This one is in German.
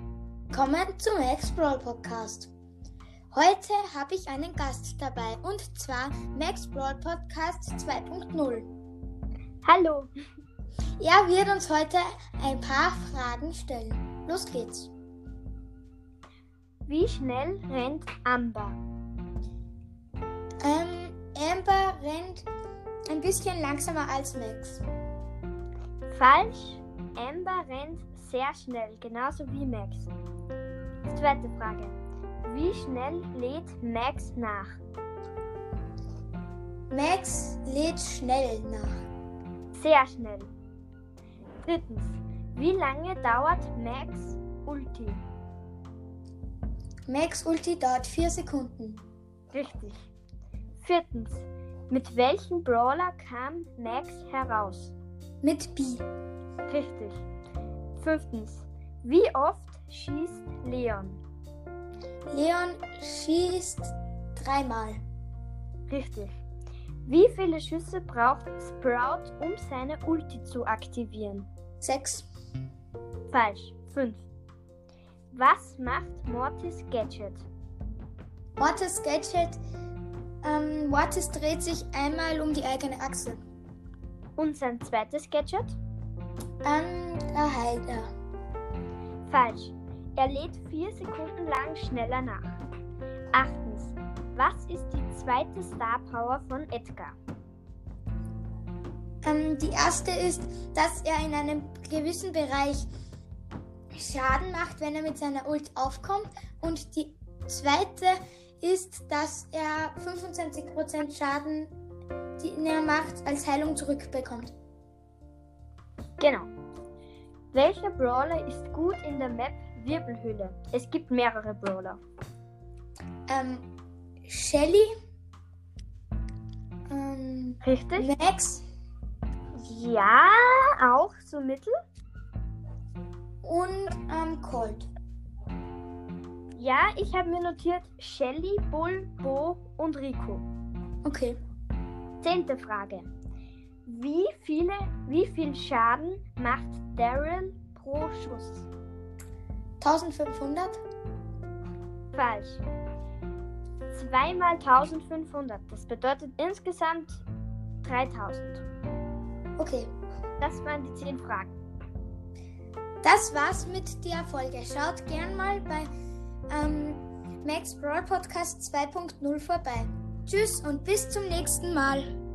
willkommen zum Max Brawl Podcast. Heute habe ich einen Gast dabei und zwar Max Brawl Podcast 2.0. Hallo. Er wird uns heute ein paar Fragen stellen. Los geht's. Wie schnell rennt Amber? Ähm, Amber rennt ein bisschen langsamer als Max. Falsch. Amber rennt sehr schnell, genauso wie Max. Zweite Frage. Wie schnell lädt Max nach? Max lädt schnell nach. Sehr schnell. Drittens. Wie lange dauert Max Ulti? Max Ulti dauert 4 Sekunden. Richtig. Viertens. Mit welchem Brawler kam Max heraus? Mit B. Richtig. Fünftens. Wie oft schießt Leon? Leon schießt dreimal. Richtig. Wie viele Schüsse braucht Sprout, um seine Ulti zu aktivieren? Sechs. Falsch. Fünf. Was macht Mortis Gadget? Mortis Gadget. Ähm, Mortis dreht sich einmal um die eigene Achse. Und sein zweites Gadget? Dann äh, halt, der Heiler. Falsch. Er lädt vier Sekunden lang schneller nach. Achtens. Was ist die zweite Star Power von Edgar? Ähm, die erste ist, dass er in einem gewissen Bereich Schaden macht, wenn er mit seiner Ult aufkommt. Und die zweite ist, dass er 25% Schaden, den er macht, als Heilung zurückbekommt. Genau. Welcher Brawler ist gut in der Map Wirbelhülle? Es gibt mehrere Brawler. Ähm, Shelly. Ähm, Richtig? Max Ja, auch so mittel. und ähm, Colt. Ja, ich habe mir notiert Shelly, Bull, Bo und Rico. Okay. Zehnte Frage. Wie viele, wie viel Schaden macht Daryl pro Schuss? 1500. Falsch. Zweimal 1500. Das bedeutet insgesamt 3000. Okay. Das waren die zehn Fragen. Das war's mit der Folge. Schaut gern mal bei ähm, Max Brawl Podcast 2.0 vorbei. Tschüss und bis zum nächsten Mal.